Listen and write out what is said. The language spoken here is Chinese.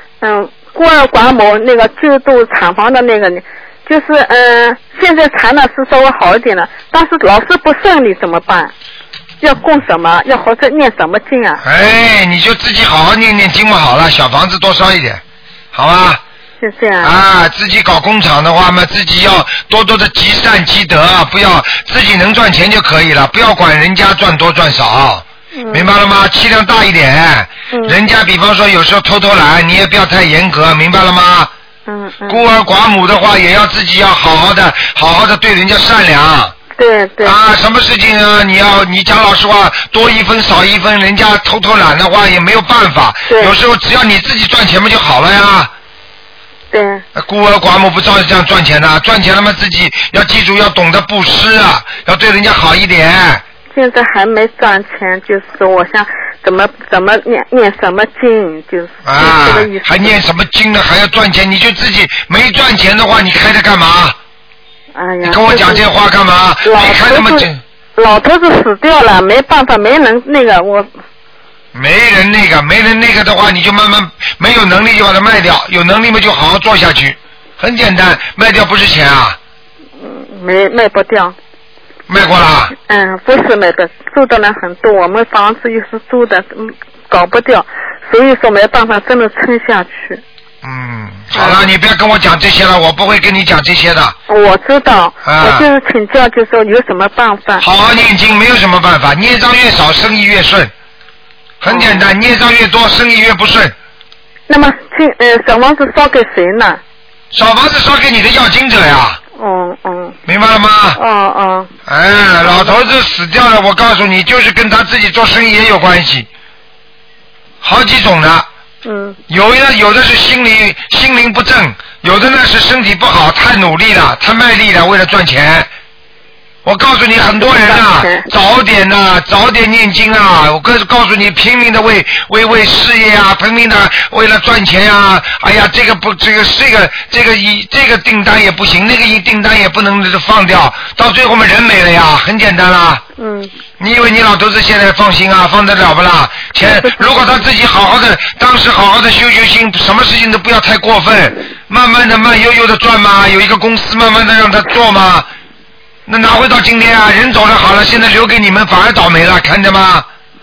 嗯，孤儿寡母那个救助厂房的那个，就是嗯，现在缠的是稍微好一点了，但是老是不顺利怎么办？要供什么？要或者念什么经啊？哎，你就自己好好念念经嘛，好了，小房子多烧一点，好吧？是这样。啊，自己搞工厂的话嘛，自己要多多的积善积德，啊不要自己能赚钱就可以了，不要管人家赚多赚少，嗯明白了吗？气量大一点，人家比方说有时候偷偷懒，你也不要太严格，明白了吗？嗯嗯。孤儿寡母的话，也要自己要好好的，好好的对人家善良。对对。啊，什么事情啊？你要你讲老实话，多一分少一分，人家偷偷懒的话也没有办法。有时候只要你自己赚钱不就好了呀？对。孤儿寡母不照样赚钱的、赚钱了嘛自己要记住要懂得布施啊，要对人家好一点。现在还没赚钱，就是我想怎么怎么念念什么经，就是啊，还念什么经呢？还要赚钱？你就自己没赚钱的话，你开它干嘛？哎呀。你跟我讲这话干嘛？就是老你开那么头紧子，老头子死掉了，没办法，没人那个我。没人那个，没人那个的话，你就慢慢没有能力就把它卖掉，有能力嘛就好好做下去，很简单，卖掉不是钱啊，嗯没卖不掉。卖过啊啦。嗯，不是卖的，住的人很多，我们房子又是租的，嗯，搞不掉，所以说没办法，真的撑下去。嗯，好了，你不要跟我讲这些了，我不会跟你讲这些的。我知道，啊我就是请教，就说有什么办法？好好念经没有什么办法，孽障越少，生意越顺，很简单，孽障越多，生意越不顺。那么，请呃，小王子烧给谁呢？小房子烧给你的要经者呀，嗯嗯明白了吗？嗯嗯，哎，老头子死掉了，我告诉你，就是跟他自己做生意也有关系，好几种的。嗯。有的有的是心理心灵不正，有的呢是身体不好，太努力了，太卖力了，为了赚钱。我告诉你，很多人啊，早点呐、早点念经啊！我告告诉你，拼命的为为为事业啊，拼命的为了赚钱啊！哎呀，这个不，这个这个这个一这个订单也不行，那个一订单也不能放掉，到最后嘛，人没了呀，很简单啊啦。嗯。你以为你老头子现在放心啊，放得了不啦？ 钱，如果他自己好好的，当时好好的修修心，什么事情都不要太过分，慢慢的、慢悠悠的赚嘛，有一个公司慢慢的让他做嘛。那拿回到今天啊，人走了好了，现在留给你们反而倒霉了，看着吗？